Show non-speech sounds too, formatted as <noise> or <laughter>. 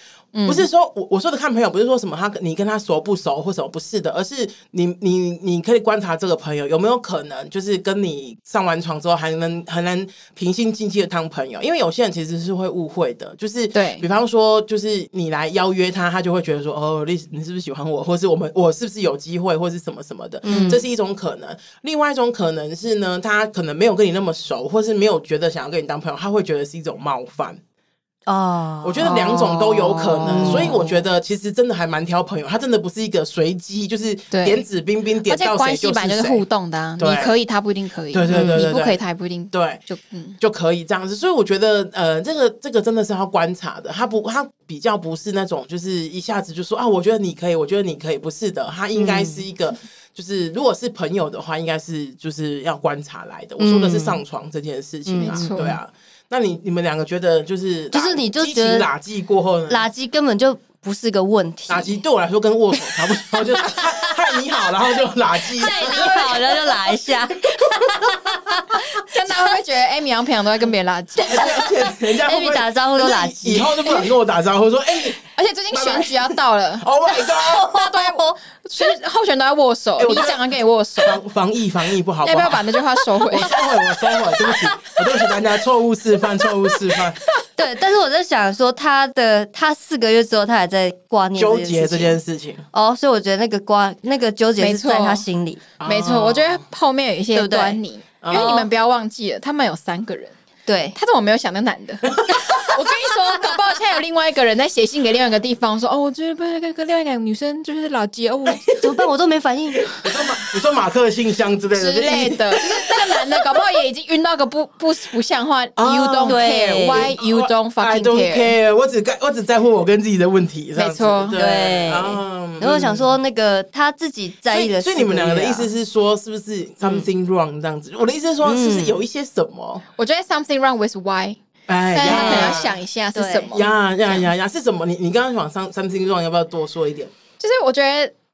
嗯，不是说我我说的看朋友，不是说什么他你跟他熟不熟或什么不是的，而是你你你可以观察这个朋友有没有可能就是跟你上完床之后还能还能平心静气的当朋友，因为有些人其实是会误会的，就是对比方说就是你来邀约他，他就会觉得说哦，你你是不是喜欢我，或是我们我是不是有机会，或是什么什么的，这是一种可能。另外一种可能是呢，他可能没有跟你那么熟，或是没有觉得想要跟你当朋友，他会觉得是一种冒犯。哦，我觉得两种都有可能，哦所以我觉得其实真的还蛮挑朋友，他真的不是一个随机，就是对点指兵兵点而且到谁关就系是本来就谁是互，动的啊，对你可以他不一定可以，对对对对对你不可以他也不一定对，就嗯，就可以这样子。所以我觉得，呃，这个这个真的是要观察的，他不，他比较不是那种就是一下子就说啊，我觉得你可以，我觉得你可以，不是的，他应该是一嗯个。就是，如果是朋友的话，应该是就是要观察来的。我说的是上床这件事情啊，嗯嗯没错对啊。那你你们两个觉得就是就是你就激情觉得拉季过后呢？垃圾根本就不是个问题，垃圾对我来说跟握手差不多， <laughs> 就是嗨哎嗨你好，然后就垃圾。对你好，然后就来一下，跟他家会不会觉得 Amy 杨平常都在跟别人拉近？而且人家会不 Amy 会打招呼都垃圾以后就不敢跟我打招呼，说哎你 <laughs> 而且最近选举要到了， ，Oh my 哦 god！大家都在握，选候选人都在握手哎，我你觉得讲完跟你握手，防防疫防疫不好，要不要好把那句话收回 <laughs> 我？收回，我收回，对不起，我对不起大家，错误示范，错误示 <laughs> 范，对，但是我在想说，他的他四个月之后，他还在挂念纠结这这件件事情事情，哦，所以我觉得那个挂那个纠结没是错在他心里。啊没错，我觉得后面有一对些不对端倪，因为你们不要忘记了，他们有三个人，<laughs> 对，他怎么没有想那男的？ <laughs> 我跟你说，搞不好现在有另外一个人在写信给另外一个地方，说哦，我就是被跟跟另外一个女生就是老结哦，我怎么办？我都没反应。你说马你说马克信箱之类的哎之类这些的，就是那个男的搞不好也已经晕到个不不不像话。you 哦 Oh, don't 对 care why you don't I fucking don't care。 care，我只在我只在乎我跟自己的问题，这样子没错对嗯然后我想说，那个他自己在意的、所以，所以你们两个啊的意思，是说，是不是 something wrong 这样子？我的意思是说，是不是有一些什么？我觉得 something wrong with why，哎但是他可能呀要想一下是什么。呀呀呀呀，是什么？你你刚刚讲 some- something wrong，要不要多说一点？就是我觉得，